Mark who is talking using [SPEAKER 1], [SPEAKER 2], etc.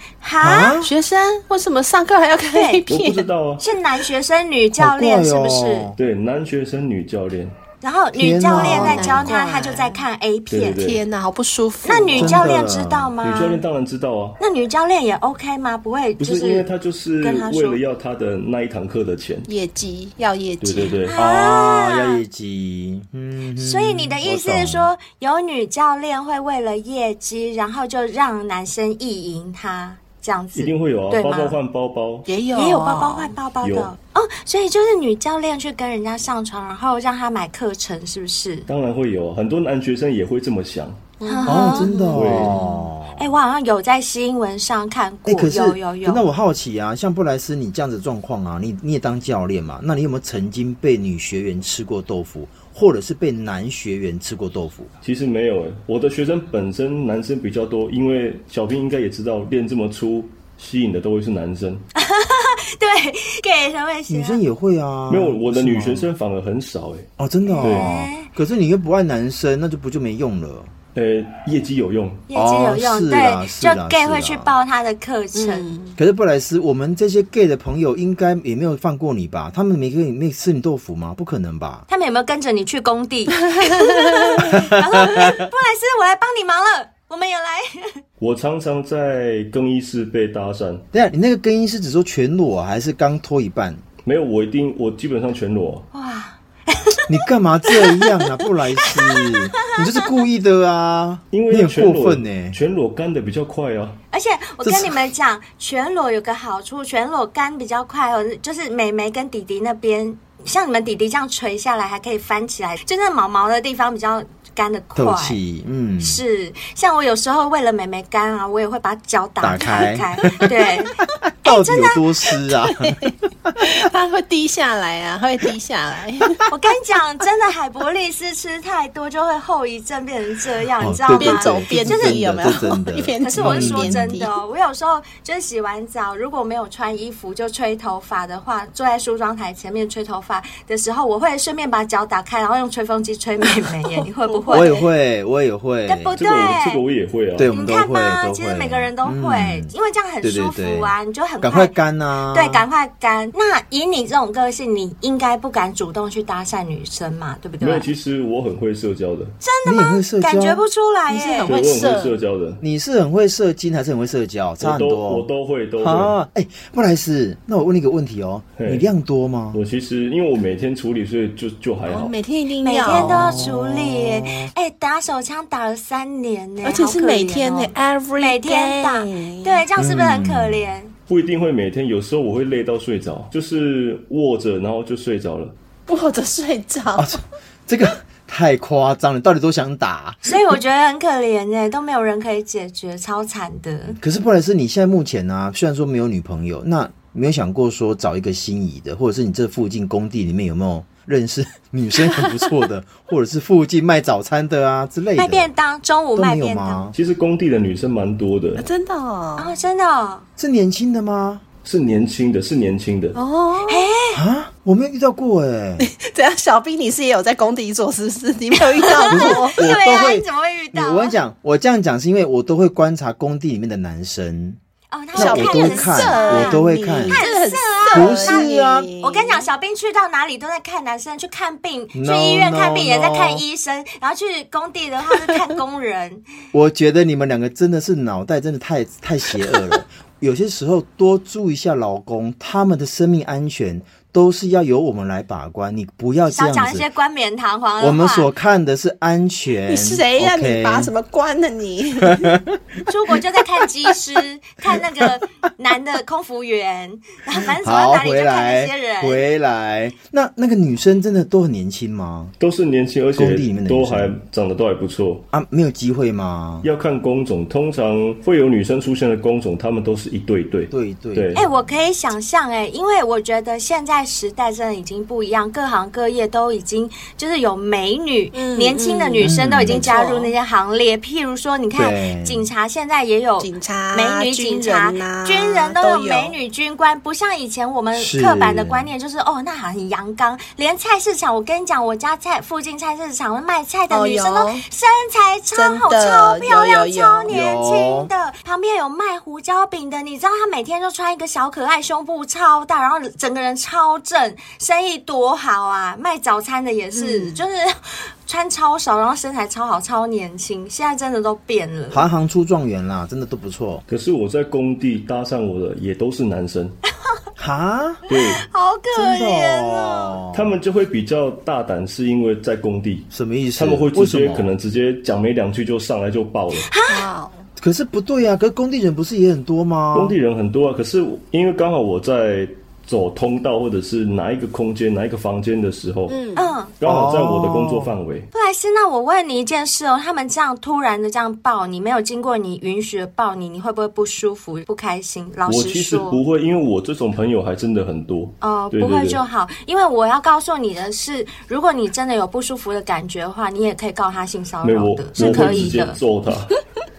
[SPEAKER 1] 哈？
[SPEAKER 2] 学生为什么上课还要看 A
[SPEAKER 3] 我不知
[SPEAKER 2] 片？
[SPEAKER 3] 道啊。
[SPEAKER 1] 是男学生、女教练是不
[SPEAKER 4] 好怪
[SPEAKER 1] 是？
[SPEAKER 4] 哦
[SPEAKER 3] 对，男学生、女教练，
[SPEAKER 1] 然后女教练在教
[SPEAKER 2] 天
[SPEAKER 1] 他，
[SPEAKER 2] 哪
[SPEAKER 1] 他就在看 A 片。
[SPEAKER 3] 对对对
[SPEAKER 2] 天哪，好不舒服。
[SPEAKER 1] 那女教练知道吗？
[SPEAKER 3] 女教练当然知道啊。
[SPEAKER 1] 那女教练也 OK 吗？不会，
[SPEAKER 3] 不
[SPEAKER 1] 就是
[SPEAKER 3] 因为他就是
[SPEAKER 1] 跟他说
[SPEAKER 3] 为了要他的那一堂课的钱，
[SPEAKER 2] 业绩要业
[SPEAKER 3] 对
[SPEAKER 2] 绩，
[SPEAKER 3] 对对，
[SPEAKER 4] 啊，要业绩，嗯，
[SPEAKER 1] 所以你的意思是
[SPEAKER 4] 我
[SPEAKER 1] 说，有女教练会为了业绩，然后就让男生意淫她，这样子
[SPEAKER 3] 一定会有啊，
[SPEAKER 1] 对
[SPEAKER 3] 包包
[SPEAKER 1] 吗？
[SPEAKER 3] 换包包，
[SPEAKER 2] 也有啊
[SPEAKER 1] 也有包 包换包包
[SPEAKER 3] 有
[SPEAKER 1] 的哦，所以就是女教练去跟人家上床，然后让他买课程，是不是？
[SPEAKER 3] 当然会有啊，很多男学生也会这么想，
[SPEAKER 4] 懂哦，真的哦。
[SPEAKER 1] 哎、我好像有在新闻上看过，
[SPEAKER 4] 哎、可是
[SPEAKER 1] 有有有。
[SPEAKER 4] 那我好奇啊，像布莱斯你这样子的状况啊，你你也当教练嘛？那你有没有曾经被女学员吃过豆腐，或者是被男学员吃过豆腐？
[SPEAKER 3] 其实没有诶、我的学生本身男生比较多，因为小兵应该也知道，练这么粗，吸引的都会是男生，
[SPEAKER 1] 对，给什么行
[SPEAKER 4] 女
[SPEAKER 1] 啊
[SPEAKER 4] 生也会啊，
[SPEAKER 3] 没有我的
[SPEAKER 4] 是吗
[SPEAKER 3] 女学生反而很少欸诶、
[SPEAKER 4] 哦，真的哦
[SPEAKER 1] 对。
[SPEAKER 4] 可是你又不爱男生，那就不就没用了。
[SPEAKER 3] 呃，业绩有用，
[SPEAKER 1] 业绩有用，
[SPEAKER 4] 哦是啦
[SPEAKER 1] 对，
[SPEAKER 4] 是啦
[SPEAKER 1] 就 gay
[SPEAKER 4] 是啦
[SPEAKER 1] 会去报他的课程。
[SPEAKER 4] 可是布莱斯，我们这些 gay 的朋友应该也没有放过你吧？他们没给你没吃你豆腐吗？不可能吧？
[SPEAKER 1] 他们有没有跟着你去工地？ 然后布莱斯，我来帮你忙了，我们也来。
[SPEAKER 3] 我常常在更衣室被搭讪，
[SPEAKER 4] 等一下，你那个更衣是只说全裸啊、还是刚脱一半？
[SPEAKER 3] 没有我一定我基本上全裸啊，
[SPEAKER 4] 你干嘛这样啊， 布莱 斯？你就是故意的啊！
[SPEAKER 3] 因为
[SPEAKER 4] 你
[SPEAKER 3] 要全
[SPEAKER 4] 很
[SPEAKER 3] 裸
[SPEAKER 4] 过分呢、欸
[SPEAKER 3] 全裸干的比较快啊，
[SPEAKER 1] 而且我
[SPEAKER 4] 这
[SPEAKER 1] 跟
[SPEAKER 4] 是
[SPEAKER 1] 你们讲，全裸有个好处，全裸干比较快哦，就是美眉跟弟弟那边，像你们弟弟这样垂下来，还可以翻起来，就那毛毛的地方比较干的快
[SPEAKER 4] 透。气，嗯，
[SPEAKER 1] 是，像我有时候为了美眉干啊，我也会把脚打
[SPEAKER 4] 打开
[SPEAKER 1] 开 对，哎
[SPEAKER 4] 到底有多湿 啊？
[SPEAKER 2] 它会低下来啊，它会低下 来。
[SPEAKER 1] 我跟你讲，真的海博利斯吃太多就会后遗症变成这样，你知道
[SPEAKER 4] 对
[SPEAKER 1] 吗？
[SPEAKER 4] 对
[SPEAKER 2] 边走边
[SPEAKER 4] 这是真
[SPEAKER 2] 滴有
[SPEAKER 4] 的
[SPEAKER 2] 没有
[SPEAKER 4] 这是真的？
[SPEAKER 2] 一 边
[SPEAKER 1] 可是我是
[SPEAKER 2] 走
[SPEAKER 1] 说
[SPEAKER 2] 一边
[SPEAKER 1] 真
[SPEAKER 2] 滴
[SPEAKER 1] 的哦，我有时候就是洗完澡，如果没有穿衣服就吹头发的话，坐在梳妆台前面吹头发的时候，我会顺便把脚打开，然后用吹风机吹妹妹耶，你会 不
[SPEAKER 4] 我也
[SPEAKER 1] 会？
[SPEAKER 4] 会，我也会
[SPEAKER 1] 对，不
[SPEAKER 3] 这个我这个我也会啊，
[SPEAKER 4] 对，我们
[SPEAKER 1] 你
[SPEAKER 4] 都
[SPEAKER 1] 看
[SPEAKER 4] 会，
[SPEAKER 1] 吧，
[SPEAKER 4] 都
[SPEAKER 1] 其
[SPEAKER 4] 会
[SPEAKER 1] 实每个人都会
[SPEAKER 4] 嗯，
[SPEAKER 1] 因为这样很舒服
[SPEAKER 4] 对对
[SPEAKER 1] 啊，
[SPEAKER 4] 对
[SPEAKER 1] 你就很
[SPEAKER 4] 赶快干啊！
[SPEAKER 1] 对，赶快干。那以你这种个性，你应该不敢主动去搭讪女生嘛，对不
[SPEAKER 3] 没有，
[SPEAKER 1] 对？
[SPEAKER 3] 其实我很会社交的，
[SPEAKER 4] 你也会社交，
[SPEAKER 1] 感觉不出来
[SPEAKER 2] 你是
[SPEAKER 1] 耶
[SPEAKER 2] 很。
[SPEAKER 3] 对，我
[SPEAKER 2] 会
[SPEAKER 3] 很
[SPEAKER 2] 射
[SPEAKER 3] 会社交的，
[SPEAKER 4] 你是很会射精还是很会社交？差
[SPEAKER 3] 我
[SPEAKER 4] 很
[SPEAKER 3] 都
[SPEAKER 4] 多哦。
[SPEAKER 3] 我都会都会。
[SPEAKER 4] 啊，哎、布莱斯，那我问你一个问题哦，
[SPEAKER 3] 嘿
[SPEAKER 4] 你量多吗？
[SPEAKER 3] 我其实因为我每天处理，所以就就还
[SPEAKER 2] 哦
[SPEAKER 3] 好。
[SPEAKER 2] 每天一定
[SPEAKER 1] 每
[SPEAKER 2] 要，
[SPEAKER 1] 天都哎要处理耶，哎、打手枪打了三年呢，
[SPEAKER 2] 而且是
[SPEAKER 1] 好可怜哦
[SPEAKER 2] 每天呢、e v e r y
[SPEAKER 1] 每天打，对，这样是不是很可怜？
[SPEAKER 3] 不一定会每天，有时候我会累到睡着，就是握着然后就睡着了。
[SPEAKER 2] 或者睡着
[SPEAKER 4] 啊，。这这个太夸张了，到底多想打？
[SPEAKER 1] 所以我觉得很可怜呢，都没有人可以解决，超惨的。
[SPEAKER 4] 可是布莱斯，你现在目前呢、啊虽然说没有女朋友，那没有想过说找一个心仪的，或者是你这附近工地里面有没有认识 女生很不错的，或者是附近卖早餐的啊之类的，
[SPEAKER 1] 卖便当，中午
[SPEAKER 4] 都
[SPEAKER 1] 卖
[SPEAKER 4] 没有
[SPEAKER 1] 便当，
[SPEAKER 4] 吗？
[SPEAKER 3] 其实工地的女生蛮多的，
[SPEAKER 2] 真的哦，
[SPEAKER 1] 哦，真的哦、
[SPEAKER 4] 是年轻的吗？
[SPEAKER 3] 是年轻的，是年轻的。
[SPEAKER 2] 哦，
[SPEAKER 4] 啊，我没有遇到过哎、
[SPEAKER 2] 怎样？小兵，你是也有在工地做，是不是？你没有遇 到过？
[SPEAKER 4] 我
[SPEAKER 1] 对
[SPEAKER 4] 都
[SPEAKER 1] 啊，
[SPEAKER 4] 会
[SPEAKER 1] 你怎么会遇
[SPEAKER 4] 你
[SPEAKER 1] 到？
[SPEAKER 4] 我跟你讲，我这样讲是因为我都会观察工地里面的男生，
[SPEAKER 1] 哦，他
[SPEAKER 4] 那
[SPEAKER 1] 有
[SPEAKER 2] 小
[SPEAKER 4] 我
[SPEAKER 2] 兵
[SPEAKER 4] 都会
[SPEAKER 1] 很
[SPEAKER 2] 很
[SPEAKER 1] 色
[SPEAKER 4] 看
[SPEAKER 2] 色，
[SPEAKER 1] 啊
[SPEAKER 4] 我都会看
[SPEAKER 2] 你真的很色
[SPEAKER 4] 不是啊
[SPEAKER 2] 你
[SPEAKER 1] 我跟你讲，小兵去到哪里都在看男生，去看病，去
[SPEAKER 4] No,
[SPEAKER 1] 医院看病
[SPEAKER 4] no,
[SPEAKER 1] 也在看
[SPEAKER 4] no
[SPEAKER 1] 医生，然后去工地的话是看工人。
[SPEAKER 4] 我觉得你们两个真的是脑袋真的太 太邪恶了。有些时候多注意一下老公，他们的生命安全都是要由我们来把关，你不要这
[SPEAKER 1] 少
[SPEAKER 4] 样
[SPEAKER 1] 讲一
[SPEAKER 4] 子。
[SPEAKER 1] 些啊冠冕堂皇的话。
[SPEAKER 4] 我们所看的是安全。
[SPEAKER 2] 你谁呀、你
[SPEAKER 4] OK
[SPEAKER 2] 把什么关呢你？
[SPEAKER 1] 出国就在看机师， 看那个男的空服员， 然后反正走
[SPEAKER 4] 好
[SPEAKER 1] 到哪里
[SPEAKER 4] 回
[SPEAKER 1] 就看那些
[SPEAKER 4] 来
[SPEAKER 1] 人。
[SPEAKER 4] 回来？那那个女生真的都很年轻吗？
[SPEAKER 3] 都是年轻，而且
[SPEAKER 4] 工地里面的
[SPEAKER 3] 都
[SPEAKER 4] 女生
[SPEAKER 3] 还长得都还不错。
[SPEAKER 4] 啊，没有机会吗？
[SPEAKER 3] 要看工种，通常会有女生出现的工种，她们都是一对一对。
[SPEAKER 4] 对对
[SPEAKER 3] 对
[SPEAKER 1] 哎、我可以想象哎、因为我觉得现在时代真的已经不一样，各行各业都已经就是有美女，
[SPEAKER 2] 嗯
[SPEAKER 1] 年轻的女生都已经加入
[SPEAKER 2] 嗯
[SPEAKER 1] 那些行列。譬如说，你
[SPEAKER 4] 对
[SPEAKER 1] 看警察现在也有
[SPEAKER 2] 警察、
[SPEAKER 1] 美女警察、
[SPEAKER 2] 军人啊，
[SPEAKER 1] 军人都有美。女军官，不像以前我们
[SPEAKER 4] 是
[SPEAKER 1] 刻板的观念，就是哦，那很阳刚。连菜市场，我跟你讲，我家菜附近菜市场卖菜的
[SPEAKER 2] 哦
[SPEAKER 1] 女生
[SPEAKER 2] 有
[SPEAKER 1] 都身材超好、
[SPEAKER 2] 真的
[SPEAKER 1] 超漂亮、
[SPEAKER 2] 有有有
[SPEAKER 1] 超年轻的。旁边有卖胡椒饼的，你知道她每天都穿一个小可爱，胸部超大，然后整个人超正，生意多好啊！卖早餐的也是，
[SPEAKER 3] 嗯
[SPEAKER 1] 就是穿超少，然后身材超好，超年轻。现在真的都变了。
[SPEAKER 4] 行行出状元啦，真的都不错。
[SPEAKER 3] 可是我在工地搭上我的也都是男生，
[SPEAKER 4] 哈，
[SPEAKER 3] 对
[SPEAKER 1] 好可
[SPEAKER 4] 真的
[SPEAKER 1] 怜啊哦！
[SPEAKER 4] 哦？
[SPEAKER 3] 他们就会比较大胆，是因为在工地，
[SPEAKER 4] 什么意思？
[SPEAKER 3] 他们会直
[SPEAKER 4] 为什
[SPEAKER 3] 接
[SPEAKER 4] 么
[SPEAKER 3] 可能直接讲没两句就上来就爆了。
[SPEAKER 2] 哇
[SPEAKER 4] 可是不对呀、啊，可是工地人不是也很多
[SPEAKER 1] 哦
[SPEAKER 4] 吗？
[SPEAKER 3] 工地人很多啊，可是因为刚好我在走通道或者是哪一个空间、哪一个房间的时候，嗯，
[SPEAKER 1] 嗯。
[SPEAKER 3] 刚好在我的工作范围。
[SPEAKER 1] 布莱斯，那我问你一件事哦，他们这样突然的这样抱你，没有经过你允许的抱你，你会不会不舒服、不开心？老
[SPEAKER 3] 我
[SPEAKER 1] 实
[SPEAKER 3] 其实
[SPEAKER 1] 说，
[SPEAKER 3] 不会，因为我这种朋友还真的很多。
[SPEAKER 1] 哦，
[SPEAKER 3] 对
[SPEAKER 1] 不
[SPEAKER 3] 对
[SPEAKER 1] 会
[SPEAKER 3] 对
[SPEAKER 1] 就好，因为我要告诉你的是，如果你真的有不舒服的感觉的话，你也可以告他性骚
[SPEAKER 3] 没有
[SPEAKER 1] 扰
[SPEAKER 3] 我，
[SPEAKER 1] 的，
[SPEAKER 3] 我
[SPEAKER 1] 是可
[SPEAKER 3] 会直
[SPEAKER 1] 以
[SPEAKER 3] 接嗯
[SPEAKER 1] 的。
[SPEAKER 3] 揍他。